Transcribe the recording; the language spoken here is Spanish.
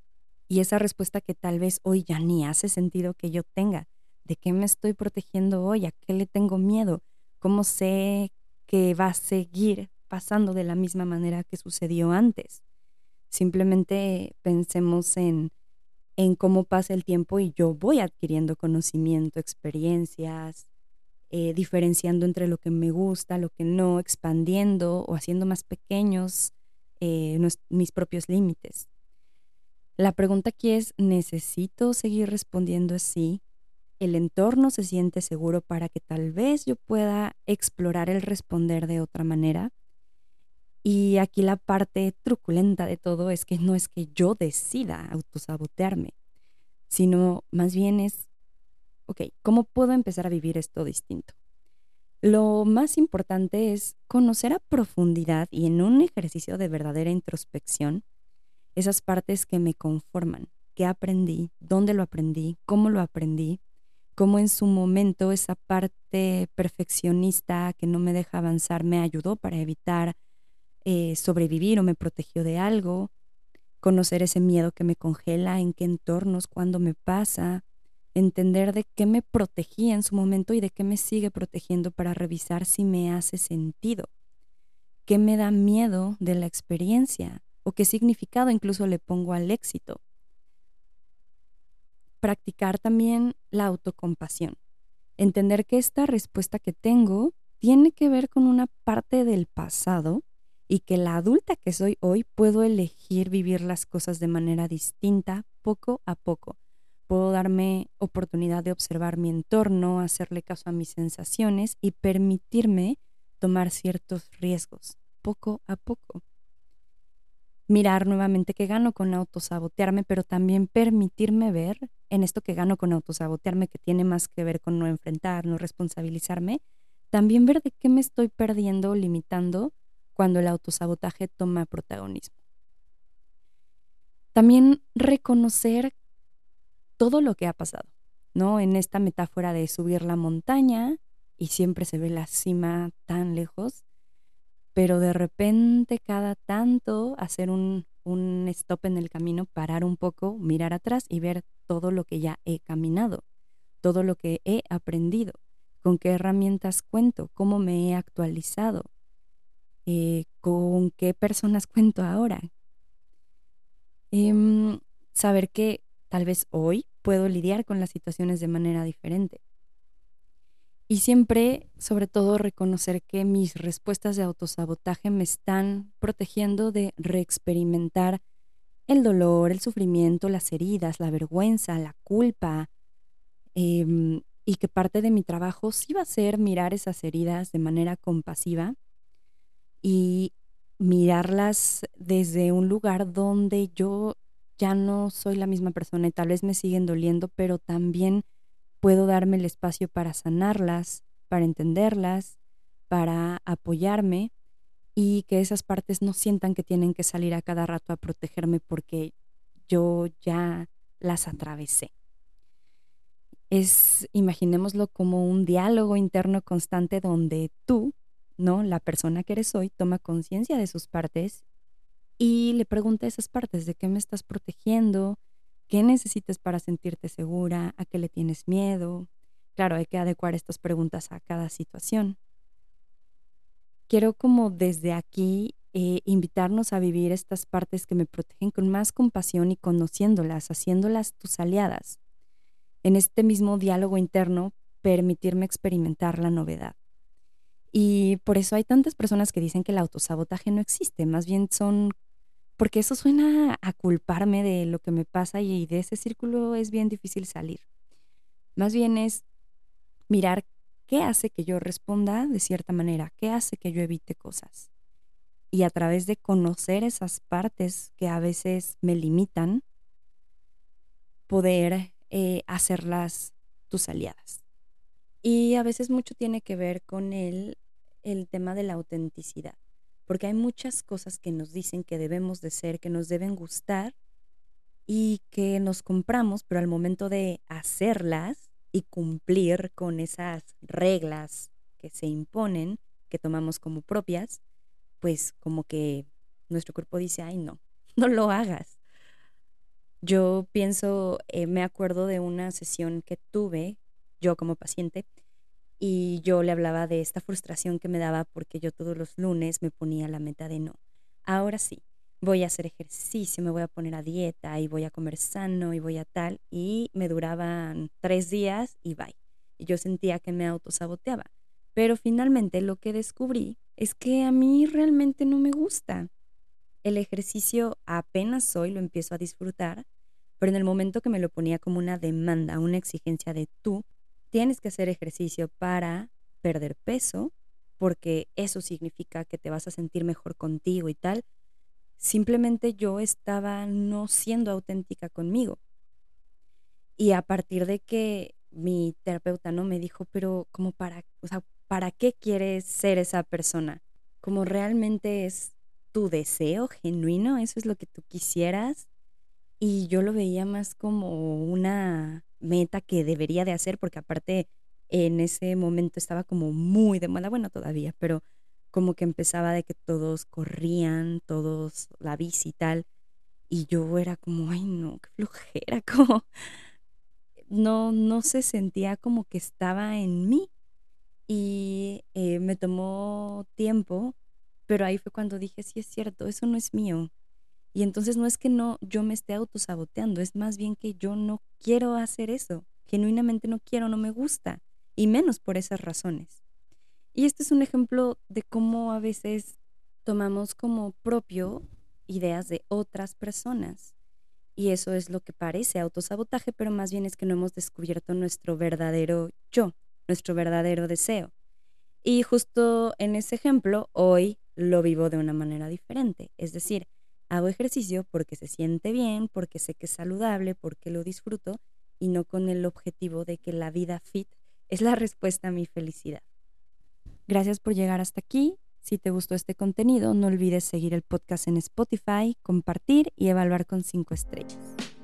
y esa respuesta que tal vez hoy ya ni hace sentido que yo tenga. ¿De qué me estoy protegiendo hoy? ¿A qué le tengo miedo? ¿Cómo sé que va a seguir pasando de la misma manera que sucedió antes? Simplemente pensemos en en cómo pasa el tiempo y yo voy adquiriendo conocimiento, experiencias, eh, diferenciando entre lo que me gusta, lo que no, expandiendo o haciendo más pequeños eh, mis propios límites. La pregunta aquí es, ¿necesito seguir respondiendo así? ¿El entorno se siente seguro para que tal vez yo pueda explorar el responder de otra manera? Y aquí la parte truculenta de todo es que no es que yo decida autosabotearme, sino más bien es, ok, ¿cómo puedo empezar a vivir esto distinto? Lo más importante es conocer a profundidad y en un ejercicio de verdadera introspección esas partes que me conforman, qué aprendí, dónde lo aprendí, cómo lo aprendí, cómo en su momento esa parte perfeccionista que no me deja avanzar me ayudó para evitar eh, sobrevivir o me protegió de algo, conocer ese miedo que me congela, en qué entornos, cuándo me pasa, entender de qué me protegía en su momento y de qué me sigue protegiendo para revisar si me hace sentido, qué me da miedo de la experiencia o qué significado incluso le pongo al éxito. Practicar también la autocompasión, entender que esta respuesta que tengo tiene que ver con una parte del pasado y que la adulta que soy hoy puedo elegir vivir las cosas de manera distinta poco a poco. Puedo darme oportunidad de observar mi entorno, hacerle caso a mis sensaciones y permitirme tomar ciertos riesgos poco a poco. Mirar nuevamente qué gano con autosabotearme, pero también permitirme ver en esto que gano con autosabotearme, que tiene más que ver con no enfrentar, no responsabilizarme, también ver de qué me estoy perdiendo, limitando cuando el autosabotaje toma protagonismo. También reconocer todo lo que ha pasado, ¿no? En esta metáfora de subir la montaña y siempre se ve la cima tan lejos, pero de repente cada tanto hacer un, un stop en el camino, parar un poco, mirar atrás y ver todo lo que ya he caminado, todo lo que he aprendido, con qué herramientas cuento, cómo me he actualizado, eh, con qué personas cuento ahora. Em, saber que tal vez hoy puedo lidiar con las situaciones de manera diferente. Y siempre, sobre todo, reconocer que mis respuestas de autosabotaje me están protegiendo de reexperimentar el dolor, el sufrimiento, las heridas, la vergüenza, la culpa. Em, y que parte de mi trabajo sí va a ser mirar esas heridas de manera compasiva y mirarlas desde un lugar donde yo ya no soy la misma persona y tal vez me siguen doliendo, pero también puedo darme el espacio para sanarlas, para entenderlas, para apoyarme y que esas partes no sientan que tienen que salir a cada rato a protegerme porque yo ya las atravesé. Es, imaginémoslo como un diálogo interno constante donde tú ¿no? La persona que eres hoy toma conciencia de sus partes y le pregunta a esas partes de qué me estás protegiendo, qué necesitas para sentirte segura, a qué le tienes miedo. Claro, hay que adecuar estas preguntas a cada situación. Quiero como desde aquí eh, invitarnos a vivir estas partes que me protegen con más compasión y conociéndolas, haciéndolas tus aliadas. En este mismo diálogo interno, permitirme experimentar la novedad. Y por eso hay tantas personas que dicen que el autosabotaje no existe, más bien son, porque eso suena a culparme de lo que me pasa y de ese círculo es bien difícil salir. Más bien es mirar qué hace que yo responda de cierta manera, qué hace que yo evite cosas. Y a través de conocer esas partes que a veces me limitan, poder eh, hacerlas tus aliadas. Y a veces mucho tiene que ver con el el tema de la autenticidad, porque hay muchas cosas que nos dicen que debemos de ser, que nos deben gustar y que nos compramos, pero al momento de hacerlas y cumplir con esas reglas que se imponen, que tomamos como propias, pues como que nuestro cuerpo dice, ay no, no lo hagas. Yo pienso, eh, me acuerdo de una sesión que tuve, yo como paciente, y yo le hablaba de esta frustración que me daba porque yo todos los lunes me ponía la meta de no. Ahora sí, voy a hacer ejercicio, me voy a poner a dieta y voy a comer sano y voy a tal. Y me duraban tres días y bye. Y yo sentía que me autosaboteaba. Pero finalmente lo que descubrí es que a mí realmente no me gusta. El ejercicio apenas hoy lo empiezo a disfrutar, pero en el momento que me lo ponía como una demanda, una exigencia de tú tienes que hacer ejercicio para perder peso, porque eso significa que te vas a sentir mejor contigo y tal. Simplemente yo estaba no siendo auténtica conmigo. Y a partir de que mi terapeuta no me dijo, pero como para, o sea, ¿para qué quieres ser esa persona? Como realmente es tu deseo genuino, eso es lo que tú quisieras. Y yo lo veía más como una meta que debería de hacer, porque aparte en ese momento estaba como muy de moda, bueno, todavía, pero como que empezaba de que todos corrían, todos la bici y tal. Y yo era como, ay no, qué flojera, como no, no se sentía como que estaba en mí. Y eh, me tomó tiempo, pero ahí fue cuando dije, sí es cierto, eso no es mío. Y entonces no es que no yo me esté autosaboteando, es más bien que yo no quiero hacer eso. Genuinamente no quiero, no me gusta. Y menos por esas razones. Y este es un ejemplo de cómo a veces tomamos como propio ideas de otras personas. Y eso es lo que parece autosabotaje, pero más bien es que no hemos descubierto nuestro verdadero yo, nuestro verdadero deseo. Y justo en ese ejemplo, hoy lo vivo de una manera diferente. Es decir, hago ejercicio porque se siente bien, porque sé que es saludable, porque lo disfruto y no con el objetivo de que la vida fit es la respuesta a mi felicidad. Gracias por llegar hasta aquí. Si te gustó este contenido, no olvides seguir el podcast en Spotify, compartir y evaluar con 5 estrellas.